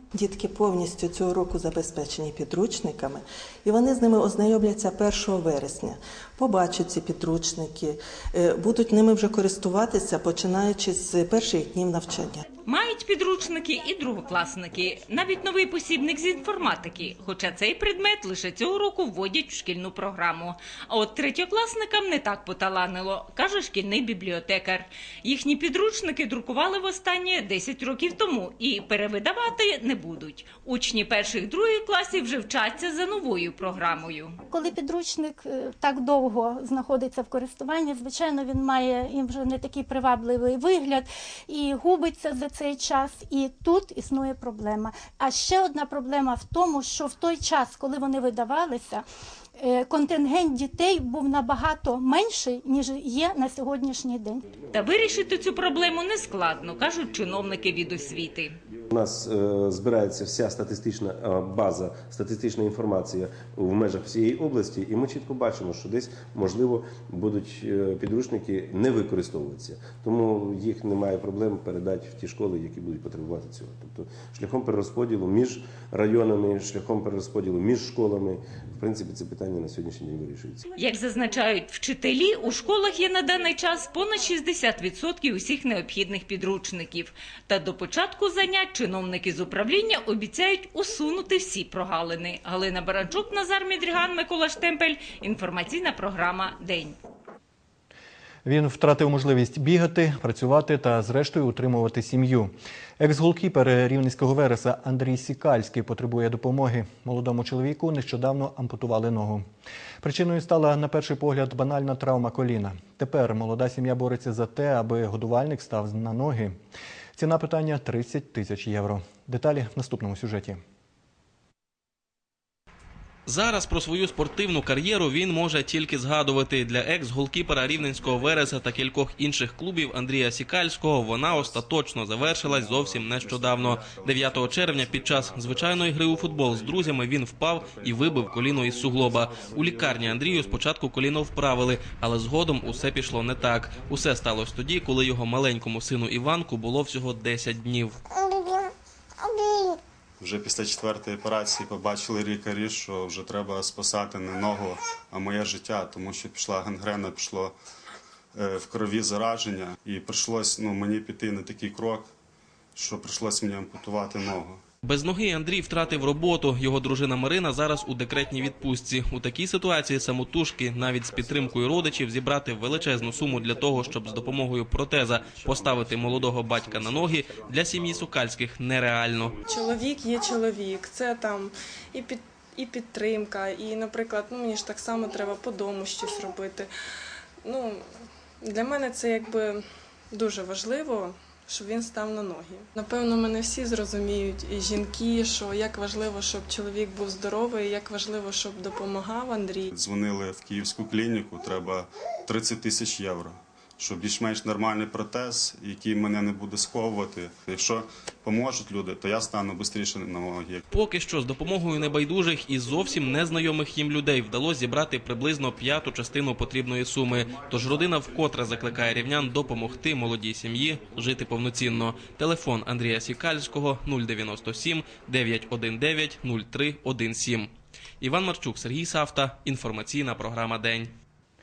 Дітки повністю цього року забезпечені підручниками, і вони з ними ознайомляться 1 вересня. Побачать ці підручники, е, будуть ними вже користуватися, починаючи з перших днів навчання. Мають підручники і другокласники, навіть новий посібник з інформатики. Хоча цей предмет лише цього року вводять в шкільну програму. А от третьокласникам не так поталанило, каже шкільний бібліотекар. Їхні підручники друкували востаннє 10 років тому і перевидавати не будуть. Учні перших других класів вже вчаться за новою програмою. Коли підручник е, так довго знаходиться в користуванні, звичайно, він має і вже не такий привабливий вигляд і губиться за цей час. І тут існує проблема. А ще одна проблема в тому, що в той час, коли вони видавалися, контингент дітей був набагато менший, ніж є на сьогоднішній день. Та вирішити цю проблему не складно, кажуть чиновники від освіти. У нас е, збирається вся статистична е, база, статистична інформація в межах всієї області, і ми чітко бачимо, що десь можливо будуть е, підручники не використовуватися. Тому їх немає проблем передати в ті школи, які будуть потребувати цього. Тобто шляхом перерозподілу між районами, шляхом перерозподілу між школами. В принципі, це питання на сьогоднішній день вирішується. Як зазначають вчителі, у школах є на даний час понад 60% усіх необхідних підручників. Та до початку занять чиновники з управління обіцяють усунути всі прогалини. Галина Баранчук, Назар Мідріган, Микола Штемпель. Інформаційна програма День. Він втратив можливість бігати, працювати та, зрештою, утримувати сім'ю. Екс-голкіпер рівненського вереса Андрій Сікальський потребує допомоги. Молодому чоловіку нещодавно ампутували ногу. Причиною стала, на перший погляд, банальна травма коліна. Тепер молода сім'я бореться за те, аби годувальник став на ноги. Ціна питання 30 тисяч євро. Деталі в наступному сюжеті. Зараз про свою спортивну кар'єру він може тільки згадувати. Для екс-голкіпера Рівненського Вереса та кількох інших клубів Андрія Сікальського вона остаточно завершилась зовсім нещодавно. 9 червня під час звичайної гри у футбол з друзями він впав і вибив коліно із суглоба. У лікарні Андрію спочатку коліно вправили, але згодом усе пішло не так. Усе сталося тоді, коли його маленькому сину Іванку було всього 10 днів. Вже після четвертої операції побачили лікарі, що вже треба спасати не ногу, а моє життя, тому що пішла гангрена, пішло е, в крові зараження, і прийшлось ну, мені піти на такий крок, що прийшлось мені ампутувати ногу. Без ноги Андрій втратив роботу. Його дружина Марина зараз у декретній відпустці. У такій ситуації самотужки, навіть з підтримкою родичів, зібрати величезну суму для того, щоб з допомогою протеза поставити молодого батька на ноги для сім'ї Сукальських нереально. Чоловік є чоловік, це там і під. І підтримка, і, наприклад, ну мені ж так само треба по дому щось робити. Ну, для мене це якби дуже важливо, щоб він став на ноги. Напевно, мене всі зрозуміють, і жінки, що як важливо, щоб чоловік був здоровий, як важливо, щоб допомагав Андрій. Дзвонили в київську клініку, треба 30 тисяч євро, щоб більш-менш нормальний протез, який мене не буде сковувати. Якщо поможуть люди, то я стану швидше на ноги. Поки що з допомогою небайдужих і зовсім незнайомих їм людей вдалося зібрати приблизно п'яту частину потрібної суми. Тож родина вкотре закликає рівнян допомогти молодій сім'ї жити повноцінно. Телефон Андрія Сікальського 097 919 0317. Іван Марчук, Сергій Савта. Інформаційна програма День.